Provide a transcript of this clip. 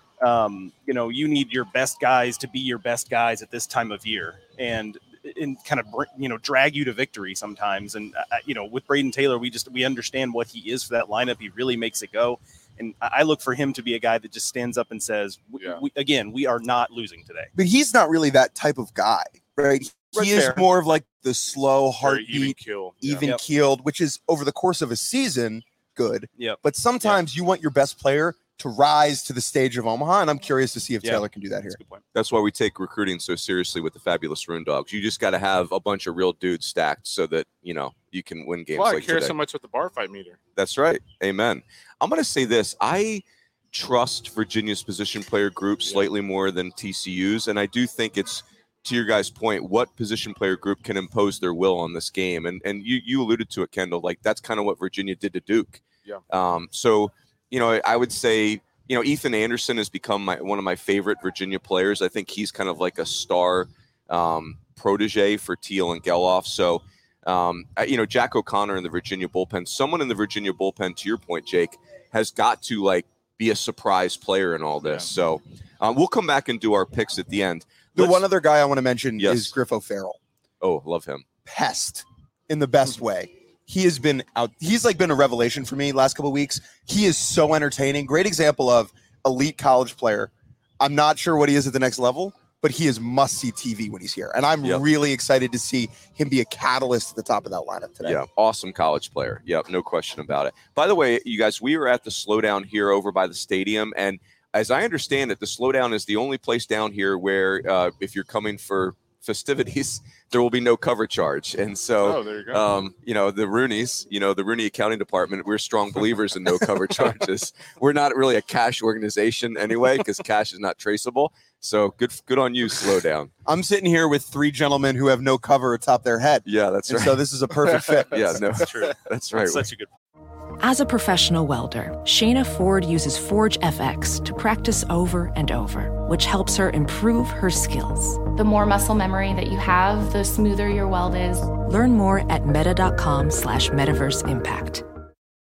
um, you know, you need your best guys to be your best guys at this time of year, and and kind of you know drag you to victory sometimes. And uh, you know, with Brayden Taylor, we just we understand what he is for that lineup. He really makes it go. And I I look for him to be a guy that just stands up and says, Yeah. we, again, we are not losing today. But he's not really that type of guy, right? Right He is there. more of like the slow Very even heartbeat, kill. Yeah. even keeled, which is over the course of a season good. Yeah. But sometimes you want your best player to rise to the stage of Omaha, and I'm curious to see if Yeah. Taylor can do that here. That's a good point. That's why we take recruiting so seriously with the fabulous Rune Dogs. You just got to have a bunch of real dudes stacked so that you know you can win games Why I like care today. so much with the bar fight meter? That's right. Amen. I'm going to say this. I trust Virginia's position player group slightly more than TCU's. And I do think it's, to your guys' point, what position player group can impose their will on this game. And and you, you alluded to it, Kendall. Like that's kind of what Virginia did to Duke. Yeah. Um, so you know, I would say you know Ethan Anderson has become my one of my favorite Virginia players. I think he's kind of like a star um, protege for Teel and Gelof. So. Um, I- you know, Jack O'Connor in the Virginia bullpen, someone in the Virginia bullpen, to your point, Jake, has got to like be a surprise player in all this. So um, we'll come back and do our picks at the end. The Let's- one other guy I want to mention Yes. is Griff O'Ferrall. Oh, love him. Pest in the best way. He has been out. He's like been a revelation for me last couple of weeks. He is so entertaining. Great example of elite college player. I'm not sure what he is at the next level, but he is must see TV when he's here. And I'm Yep. really excited to see him be a catalyst at the top of that lineup today. Yeah, awesome college player. Yep, no question about it. By the way, you guys, we were at the slowdown here over by the stadium, and as I understand it, the slowdown is the only place down here where, uh, if you're coming for festivities, there will be no cover charge. And so, oh, there you go. um, you know, the Roonies, you know, the Rooney accounting department, we're strong believers in no cover charges. We're not really a cash organization anyway, because cash is not traceable. So good, good on you. Slow down. I'm sitting here with three gentlemen who have no cover atop their head. Yeah, that's And right. so this is a perfect fit. yeah, no, That's true. that's right. That's such a good. As a professional welder, Shayna Ford uses Forge FX to practice over and over, which helps her improve her skills. The more muscle memory that you have, the smoother your weld is. Learn more at meta.com slash metaverse impact.